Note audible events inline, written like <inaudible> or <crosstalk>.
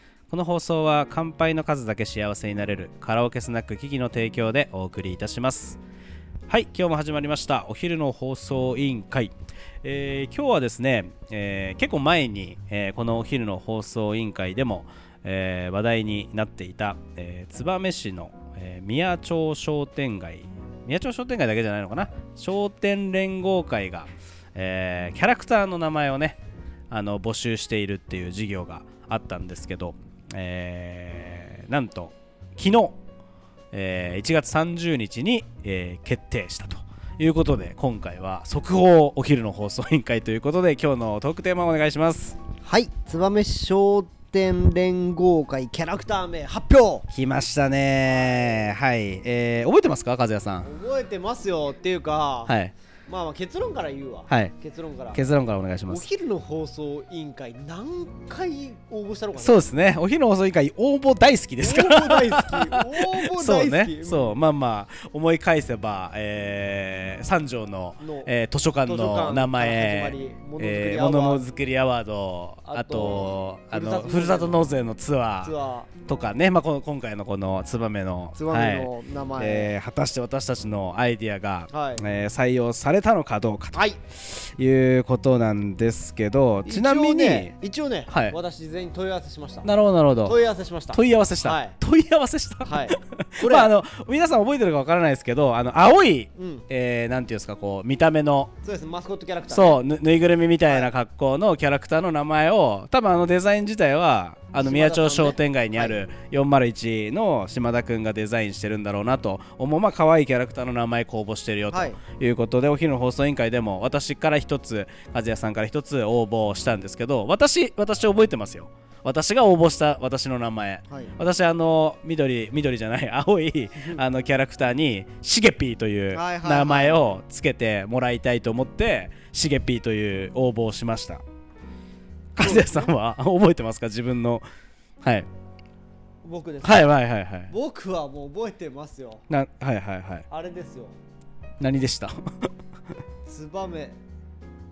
この放送は、乾杯の数だけ幸せになれるカラオケスナック機器の提供でお送りいたします。はい、今日も始まりました、お昼の放送委員会。えー今日はですね、えー結構前に、えーこのお昼の放送委員会でも、えー話題になっていた、えー燕市の、えー宮町商店街宮町商店街だけじゃないのかな商店連合会が、えーキャラクターの名前をねあの募集しているっていう事業があったんですけど、えーなんと昨日えー1月30日に、えー決定したということで今回は速報お昼の放送委員会ということで今日のトークテーマをお願いしますはい燕商店連合会キャラクター名発表来ましたねはい、えー覚えてますか和也さん覚えてますよっていうか、はいまあまあ結論から言うわ、はい結論から結論からお願いしまおす昼の放送委員会何回応募したのかなそうですねお昼の放送委員会応募大好きですから応募 <laughs> 大好き応募そう大好ねき、そうまあまあ思い返せば、えー三条ののえー図書館図書館からの名始前まりものづくりえアワーーものづくりアワードああととあのふるふるささとと納納税のツアツーアとかね、まあ、この今回のこのツバメのーツバメの名前、はいえー果たして私たちのアイディアが、はいえー採用されたのかどうかはいということなんですけどちなみ一応に、ね一応ね、はい私全員問い合わせしましたなるほどなるほど問い合わせしました問い合わせした、はい問い合わせした、 <laughs> はいここれ、れ、まあ、あの皆さん覚えてるかわからないですけどあの青い、うんえーなんていうんですかこう見た目のそうですねマスコットキャラクターね、そうぬぬいぐるみみたいな格好のキャラクターの名前を多分あのデザイン自体は島田さあのんね宮町商店街にある401の島田くんがデザインしてるんだろうなと思うまあ可愛いキャラクターの名前公募してるよとはいいうことでお昼の放送委員会でも私から一つ和也さんから一つ応募したんですけど私私覚えてますよ私が応募した私の名前はい私あの緑緑じゃない <laughs> 青いあのキャラクターにシゲピーというはいはいはい名前をつけてもらいたいと思ってシゲピーという応募をしました和也さん <laughs> は覚えてますか自分のはい僕です、はいはいはいはい僕はもう覚えてますよなはいはいはいあれですよ何でした <laughs> ツバメ